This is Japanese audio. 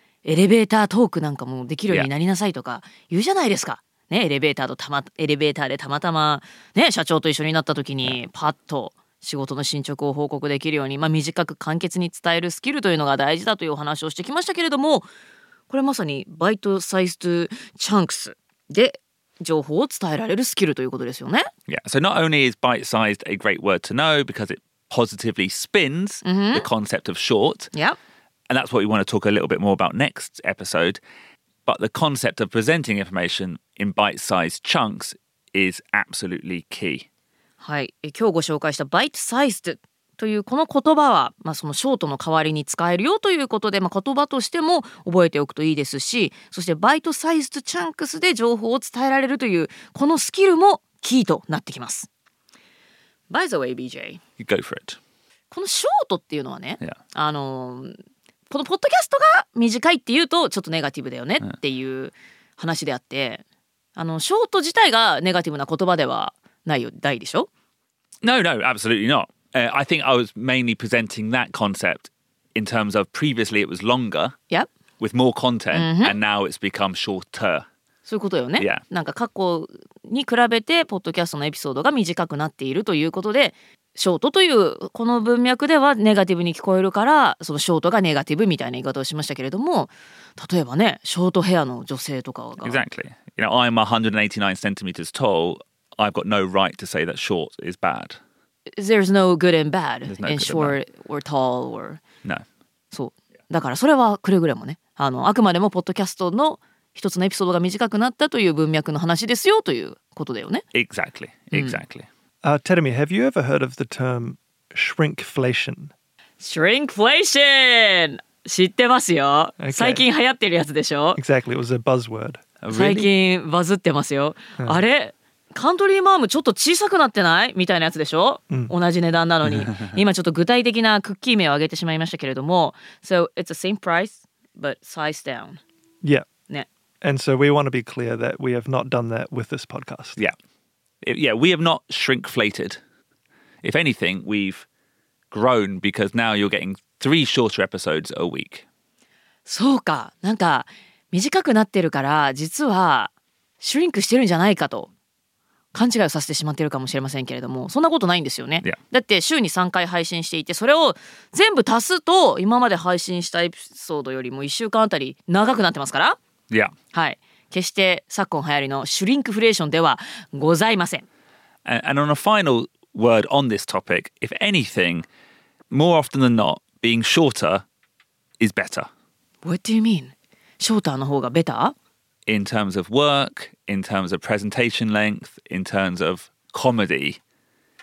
エレベータートークなんかもできるようになりなさいとか言うじゃないですかね、エレベーターとたま、エレベーターでたまたま、ね、社長と一緒になった時に、パッと仕事の進捗を報告できるように、まあ、短く簡潔に伝えるスキルというのが大事だというお話をしてきましたけれども、これまさにバイトサイズチャンクスで情報を伝えられるスキルということですよね。 Yeah. So not only is bite sized a great word to know because it positively spins the concept of short, Yeah. and that's what we want to talk a little bit more about next episode, but the concept of presenting information in bite sized chunks is absolutely key. はい、え今日ご紹介したバイトサイズというこの言葉は、まあ、そのショートの代わりに使えるよということで、まあ、言葉としても覚えておくといいですしそしてバイトサイズチャンクスで情報を伝えられるというこのスキルもキーとなってきます。By the way BJ You go for it. このショートっていうのはね Yeah. あのーこのポッドキャストが短いっていうとちょっとネガティブだよねっていう話であってあのショート自体がネガティブな言葉ではないよないでしょ No, no, absolutely not. Uh, I think I was mainly presenting that concept in terms of previously it was longer いや with more content, and now it's become shorter. そういうことよね。 Yeah. なんか過去に比べてポッドキャストのエピソードが短くなっているということでショートというこの文脈ではネガティブに聞こえるからそのショートがネガティブみたいな言い方をしましたけれども例えばねショートヘアの女性とかが Exactly. You know, I'm 189 centimeters tall. I've got no right to say that short is bad. There's no good and bad There's no in good and short or tall or No. そうだからそれはくれぐれもねあのあくまでもポッドキャストの一つのエピソードが短くなったという文脈の話ですよということだよね。 Exactly. Exactly. Uh, Tedemi, have you ever heard of the term shrinkflation? Shrinkflation! 知ってますよ。 Okay. 最近流行ってるやつでしょ Exactly, it was a buzzword. Uh, 最 really? 近バズってますよ。あれカントリーマームちょっと小さくなってないみたいなやつでしょ、同じ値段なの に。今ちょっと具体的なクッキー名を挙げてしまいましたけれども。So it's the same price but size down. Yeah. ね。 And so we want to be clear that we have not done that with this podcast. Yeah. It- yeah, we have not shrinkflated. If anything, we've grown because now you're getting three shorter episodes a week. そうか。なんか短くなってるから実はシュリンクしてるんじゃないかと勘違いをさせてしまってるかもしれませんけれどもそんなことないんですよね。いやだって週に3回配信していてそれを全部足すと今まで配信したエピソードよりも1週間あたり長くなってますから。 Yeah. はい。決して昨今流行りのシュリンクフレーションではございません。 And, and on a final word on this topic, if anything, more often than not, being shorter is better What do you mean? ショーターの方がベタ in terms of work, in terms of presentation length, in terms of comedy.